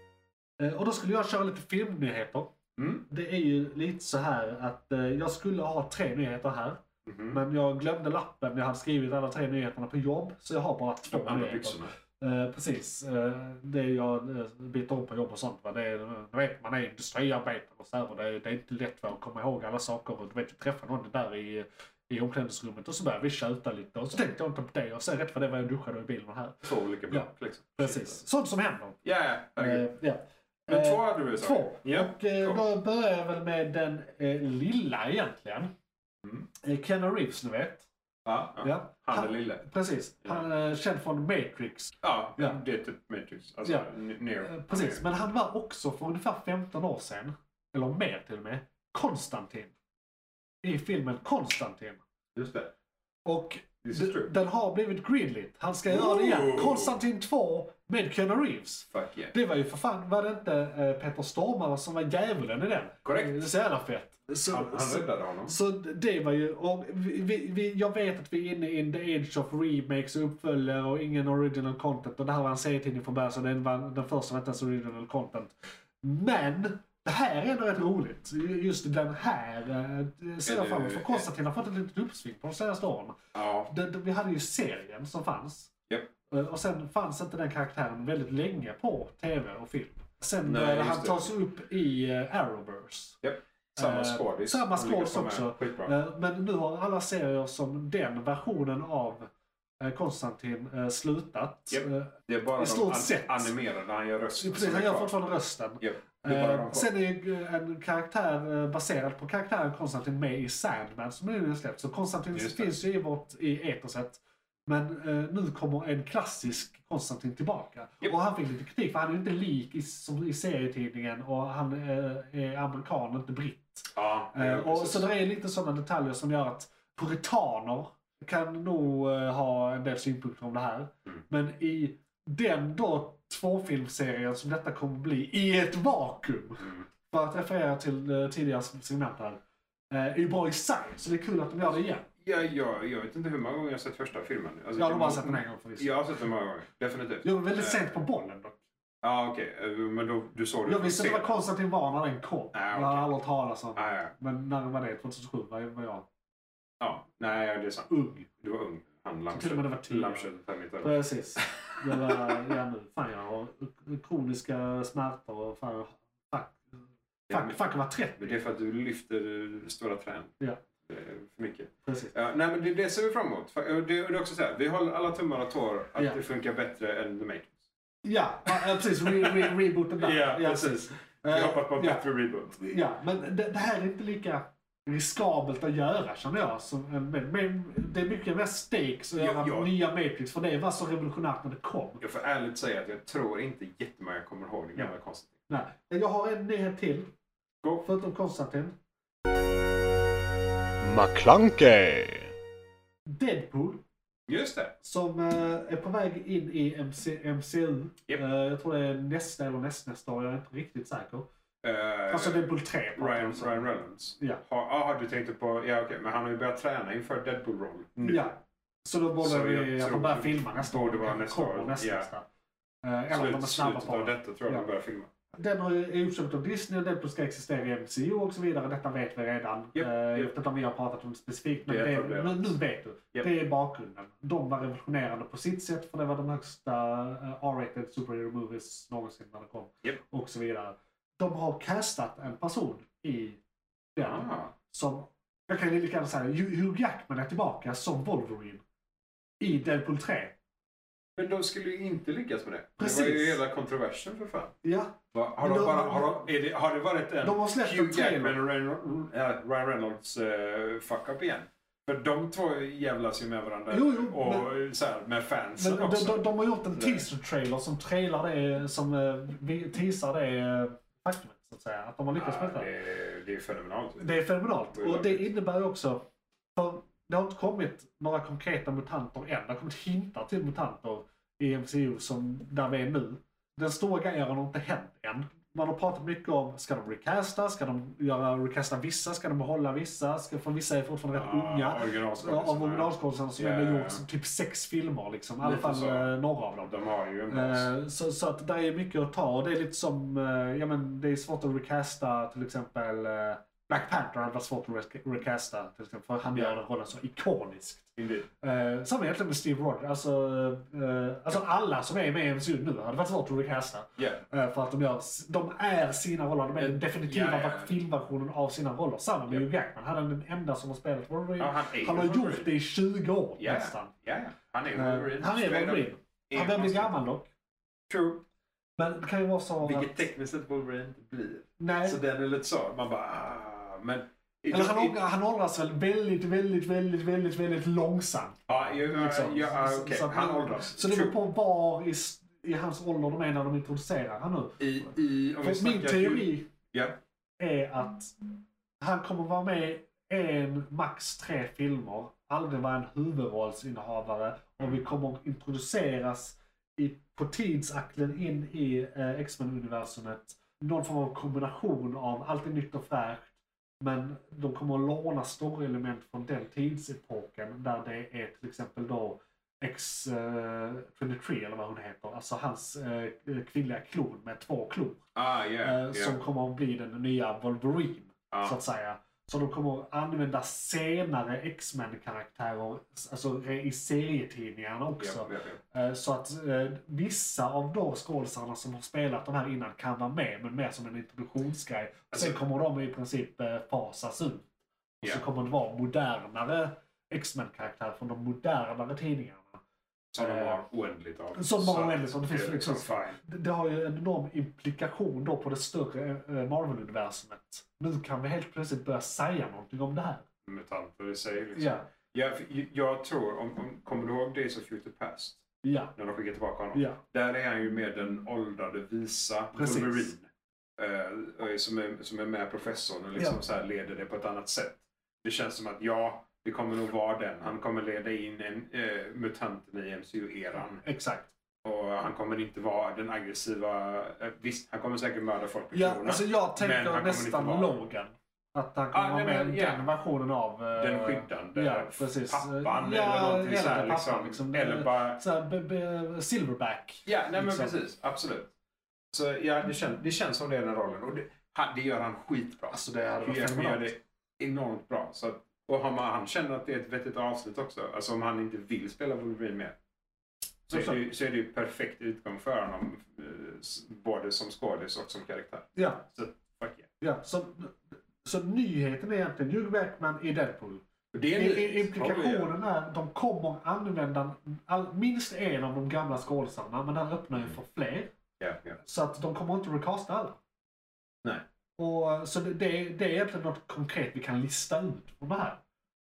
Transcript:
Eh, Och då skulle jag köra lite filmnyheter. Mm. Det är ju lite så här att eh, jag skulle ha tre nyheter här, Mhm. men jag glömde lappen. Jag hade skrivit alla tre nyheterna på jobb, så jag har bara två De andra nyheter. byxorna. Eh, precis. Eh, det jag eh, byter om på jobb och sånt. Va? Det är, du vet, man är industriarbetare och så här, och det, det är inte lätt va, att komma ihåg alla saker. Och du vet, vi träffar någon där i, i omklädningsrummet och så börjar vi tjöta lite. Och så tänkte jag inte på det. Och sen rätt vad det var jag duschade och i bilen och här. Två olika block liksom. Precis. Sånt som händer. Ja, ja. herregud. Eh, ja. Men två Eh, hade du sagt? två. Ja. Och eh, Kom. då börjar jag väl med den eh, lilla egentligen. Mm. Eh, Keanu Reeves, ni vet. Ja, ja. Ja. Han är lille. Precis. Ja. Han är känd från Matrix. Ja, Ja. det är typ Matrix. Alltså, Ja. n- Neo. Eh, Precis, men han var också för ungefär 15 år sedan, eller mer till och med, Konstantin. I filmen Konstantin. Just det. Och This d- is true. den har blivit greenlit. Han ska göra det igen. Ooh. Konstantin 2 med Keanu Reeves. Fuck yeah. Det var ju för fan, var det inte eh, Peter Stormare som var djävulen i den? Korrekt. Det är så jävla fett. Så, Han, han så, räddade honom. så det var ju, och vi, vi, vi, jag vet att vi är inne in the age of remakes och uppföljare och ingen original content. Och det här var en serietidning från början så den, var, den första var inte ens original content. Men det här är ändå rätt roligt. Just den här eh, ser jag Är fram emot. du- För Konstantin har fått ett litet uppsving på de senaste åren. Ja. Det, det, vi hade ju serien som fanns. Japp. Eh, Och sen fanns inte den karaktären väldigt länge på tv och film. Sen Nej, började just han det. tas upp i eh, Arrowverse. Samma Eh, skådis. samma Han lyckas skådis få med. också. Skitbra. Eh, Men nu har alla serier som den versionen av eh, Konstantin eh, slutat. Japp. Eh, Det är bara i stort de an- sett. animerade han gör rösten. Precis, som är han gör kvar. fortfarande rösten. Japp, det är bara de Eh, kvar. Sen är ju eh, en karaktär eh, baserad på karaktären Konstantin med i Sandman som nu är släppt. Så Konstantin Just det. finns ju i vårt i etoset. Men eh, nu kommer en klassisk Konstantin tillbaka. Japp. Och han fick lite kritik för han är ju inte lik i, som i serietidningen och han eh, är amerikan och inte britt. Ja, Eh, ja, och, precis. så det är lite sådana detaljer som gör att puritaner kan nog eh, ha en del synpunkter om det här. Mm. Men i den då tvåfilmserien som detta kommer bli, i ett vakuum, Mm. för att referera till eh, tidigare segment här, eh, är ju bra i sig. Så det är kul att de gör det igen. Jag, jag, jag vet inte hur många gånger jag har sett första filmen. Alltså, Jag har det- bara sett den en gång förvisso. Jag har sett den många gånger, definitivt. Jag var väldigt Eh, sent på bollen dock. Ja, okej. Eh, Men då, du såg Jag visste inte vad sen. Konstantin var när den kom. Nej, Jag okej. Ah. hade aldrig hört talas om den. Ja, ja. Men när var det? 2007 var jag- var jag Ja, nej, det är sant. ung. Du var ung. Han till och med det var tidigare. lammköttet här mitt över. Precis. Jag var, ja nu, fan jag har kroniska smärtor och fan, fuck, Ja, fuck, men- fuck jag var Men det är 30. för att du lyfter eh, stora trän. Ja. Det är för mycket. Precis. Ja, nej, men det, det ser vi fram emot. För- och Det, och det är också så här, vi håller alla tummar och tår att Ja. det funkar bättre än The Makers. Ja, ja, precis. Re, re, rebooten där. Vi hoppas på en Eh, ja. bättre reboot. Ja, men det, det här är inte lika riskabelt att göra känner jag. Som, en- men, men det är mycket mer stakes att Ja, göra ja. nya Matrix. För det var så revolutionärt när det kom. Jag får ärligt säga att jag tror inte jättemånga kommer ihåg den gamla konsten. Nej. Jag har en nyhet till. Gå. Förutom Konstantin. McClunkey. Deadpool. Just det! Som eh, är på väg in i MC, MCU. Japp. Eh, jag tror det är nästa eller nästnästa år, jag är inte riktigt säker. Eh, Alltså Deadpool 3. pratar jag Ryan, om. Ryan Reynolds. Ja. Har, aha, du tänkte på... Ja, okej. Men han har ju börjat träna inför Deadpool-roll nu. Ja. Så då Så borde jag vi att tror de börjar det filma nästa borde år. vara Kommer nästa år, Nästa, ja. nästa. Eh, eller de är Slut, snabba slutet på av det. detta tror jag Ja. de börjar filma. Den har ju- är uppköpt av Disney och Deadpool ska existera i MCU och så vidare. Detta vet vi redan. Japp, Eh, japp. Jag vet inte om vi har pratat om det specifikt, men Det är det, problemet. nu, nu vet du. Japp. Det är bakgrunden. De var revolutionerande på sitt sätt, för det var de högsta eh, R-rated superhero movies någonsin när det kom. Japp. Och så vidare. De har castat en person i den Ah, som... Jag kan ju lika gärna säga Hugh Hugh Jackman är tillbaka som Wolverine i Deadpool 3. men de skulle ju inte lyckas med det. Det var ju Precis. hela kontroversen för fan. Ja, Va, har, Men de, de- bara, har, de, är det, har det varit en De har släppt en Hugh trailer. Jackman och Ryan, äh, Ryan Reynolds eh, fuck-up igen? För de två jävlas ju med varandra Jo, jo, och så här, med fansen Men de, också. de, de har gjort en Nej. teaser-trailer som trailar det, som eh, vi- teasar det eh, faktumet, så att säga. Att de har lyckats med det. ja, Ah, det, det är fenomenalt. Det är fenomenalt. Det är Och det verkligen. innebär ju också, för det har inte kommit några konkreta mutanter än. Det har kommit hintar till mutanter i MCU som där vi är nu. Den stora grejen har nog inte hänt än. Man har pratat mycket om, ska de recasta? Ska de göra, recasta vissa? Ska de behålla vissa? Ska, för vissa är fortfarande rätt Ja, unga. originalskådisarna. Av originalskådisarna som Ja, ändå ja, gjort ja. typ sex filmer liksom. I alla Lite fall så. eh, några av dem. De har ju en bas. Eh, Så, så att där är mycket att ta och det är lite som, eh, ja men det är svårt att recasta till exempel eh, Black Panther hade varit svårt att rec- recasta till exempel för han gör den rollen så ikoniskt. Indeed. Eh, samma egentligen med Steve Rogers, alltså, eh, alltså alla som är med i MCU nu hade varit svårt att recasta. Yeah. Eh, för att de, gör, s- de är sina roller, de är den definitiva Ja, ja, ja. filmversionen av sina roller. Samma med Ja. Hugh Jackman, han är den enda som har spelat Wolverine. Ja, han är ju han har Wolverine. gjort det i 20 år Ja, nästan. ja, ja. Han är ju Eh, Wolverine. han är Straight up. Wolverine. Han börjar Är bli konstigt. gammal dock. True. Men det kan ju vara så Vilket att... tekniskt sett Wolverine inte blir. Nej. Så den är lite så. Man bara ah, men... Eller han, It- åldras- han åldras väl väldigt, väldigt, väldigt, väldigt, väldigt långsamt. Ja, ja, liksom. ja, ja Så- okej. så att- Han åldras. Så det beror på var i, s- i hans ålder de är när de introducerar han nu. I, i, om vi För min snackar Hugh- teori Ja, är att han kommer vara med en, max tre filmer. Aldrig vara en huvudrollsinnehavare. Och vi kommer att introduceras i, på tidsakten in i eh, X-Men-universumet. Någon form av kombination av allt är nytt och fräscht. Men de kommer att låna stora element från den tidsepoken där det är till exempel då X-23 eller vad hon heter. Alltså hans eh, kvinnliga klon med två klor. ah, ja, Eh, ja. som kommer att bli den nya Wolverine. Ja. Så att säga. Så de kommer att använda senare X-Men-karaktärer alltså re- i serietidningarna också. Ja, ja, Eh, Så att eh, vissa av de skådisarna som har spelat de här innan kan vara med, men mer som en introduktionsgrej. Och Sen Alltså- kommer de i princip eh, fasas ut. Och Ja. så kommer det vara modernare X-Men-karaktärer från de modernare tidningarna. Som de har oändligt av. Som Eh, har Så- oändligt, som det finns eh, liksom. Fine. Det det har ju en enorm implikation då på det större eh, Marvel-universumet. Nu kan vi helt plötsligt börja säga någonting om det här. Mutanter i sig. Liksom. Ja, Ja, för j- jag tror, om, om, kommer du ihåg Days of Future Past? ja, När de skickar tillbaka honom. ja. Där är han ju med den åldrade visa Precis. Wolverine. Eh, eh, som, är, som är med professorn och liksom så här leder det på ett annat sätt. Det känns som att ja, det kommer nog vara den. Han kommer leda in en, eh, mutanten i MCU-eran. Exakt. Och han kommer inte vara den aggressiva... eh, Visst, han kommer säkert mörda folk med Ja, klorna. alltså jag Men han tänker kommer inte nästan vara- Logan. Att han kommer Ah, vara nej, med men, i ja. den versionen av... eh, Den skyddande ja, precis. pappan Ja, eller någonting eller så här, pappan, liksom, liksom. Eller bara... Så här, be, be, silverback. Ja, nej men liksom. precis. Absolut. Så ja, det, kän, det känns som det är den rollen. Och det, han, det gör han skitbra. Alltså det hade han varit gör, gör fenomenalt. det enormt bra. Så att, och har man, han känner att det är ett vettigt avslut också. Alltså om han inte vill spela Wolverine mer. Så är, det, ju- så är det ju perfekt utgång för honom. eh, s- Både som skådis och som karaktär. Ja, Så fuck yeah. ja. Så, så nyheten är egentligen Hugh Jackman i Deadpool. Och Det är I- nytt. i- Oh, ja. Implikationen är att de kommer använda all, minst en av de gamla skådisarna, men den öppnar ju för fler. Ja, ja. Så att de kommer inte recasta alla. Nej. Och, så det, det, är- det är egentligen något konkret vi kan lista ut från det här.